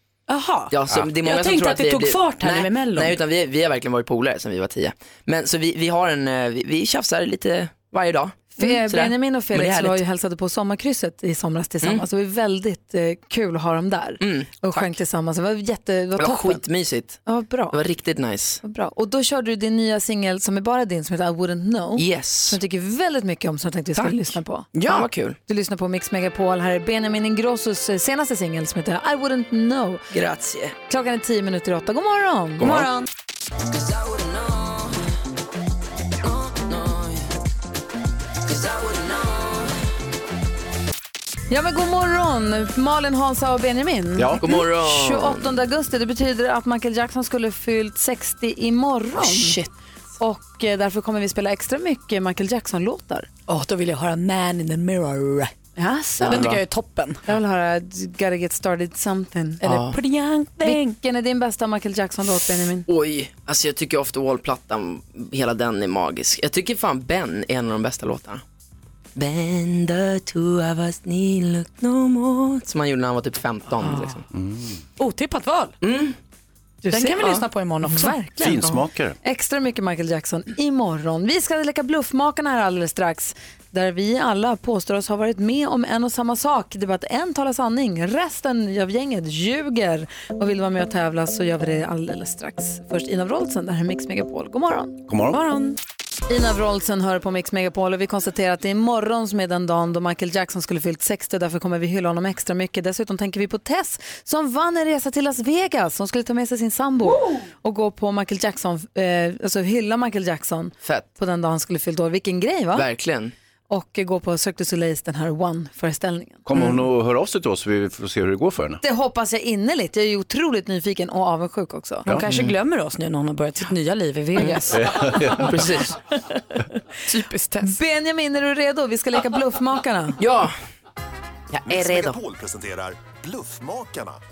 Jaha, Ja, så det är många jag som tänkte tror att det vi tog blir- fart här nu nej, med Mello. Nej, utan vi, vi har verkligen varit polare sedan vi var tio. Men så vi, vi har en, eh, vi, vi tjafsar lite varje dag. Fe- mm, sådär. Benjamin och Men det är Felix härligt. Mm. var ju hälsade på sommarkrysset i somras tillsammans. Det var väldigt eh, kul att ha dem där och sjöng tillsammans. Det var, jätte, det var Det var toppen. skitmysigt. Ja, bra. Det var riktigt nice. Bra. Och då körde du din nya singel som är bara din som heter I wouldn't know. Yes. Som jag tycker väldigt mycket om som jag tänkte vi skulle Tack. lyssna på. Ja. Fan, vad kul. Du lyssnar på Mix Megapol. Här är Benjamin Ingrossos eh, senaste singel som heter I wouldn't know. Grazie. Klockan är tio minuter i åtta. God morgon. God morgon. Ja men god morgon, Malin, Hansa och Benjamin. Ja. God morgon. 28 augusti, det betyder att Michael Jackson skulle fyllt 60 imorgon. Ah, Shit. Och eh, därför kommer vi spela extra mycket Michael Jackson-låtar. Åh, då vill jag höra Man in the Mirror. Mm. Jaså? Den tycker jag är toppen. Jag vill höra Gotta Get Started Something. Eller Ja. Pretty Young Thing. Vilken är din bästa Michael Jackson-låt Benjamin? Oj, alltså jag tycker ofta Wall-plattan, hela den är magisk. Jag tycker fan Ben är en av de bästa låtarna. Ben, the two of us need look no more. Som han gjorde när han var typ 15. Ah. Liksom. Otippat val. Mm. Du Den ser. kan vi Ja. lyssna på imorgon också. Verkligen. Finsmakare. Extra mycket Michael Jackson imorgon. Vi ska leka Bluffmakarna här alldeles strax. Där vi alla påstår oss ha varit med om en och samma sak. Det är bara att en talar sanning, resten av gänget ljuger. Och vill du vara med och tävla så gör vi det alldeles strax. Först Ina Wroldsen, det här är Mix Megapol. God morgon. God morgon. morgon. Ina Wroldsen hör på Mix Megapol och vi konstaterar att det är imorgon som är den dagen då Michael Jackson skulle fyllt 60 och därför kommer vi hylla honom extra mycket. Dessutom tänker vi på Tess som vann en resa till Las Vegas. Hon skulle ta med sig sin sambo och gå på Michael Jackson, eh, alltså hylla Michael Jackson på den dagen han skulle fyllt år. Vilken grej va? Verkligen. Och eh, gå på Cirque du Soleils den här One-föreställningen. Kommer Mm. hon att höra av sig till oss så vi får se hur det går för henne? Det hoppas jag innerligt. Jag är ju otroligt nyfiken och avundsjuk också. Hon kanske glömmer oss nu när hon har börjat sitt nya liv i Vegas. Precis. Typiskt test. Benjamin, är du redo? Vi ska leka Bluffmakarna. ja. Jag är Mix redo. Megapol presenterar Bluffmakarna.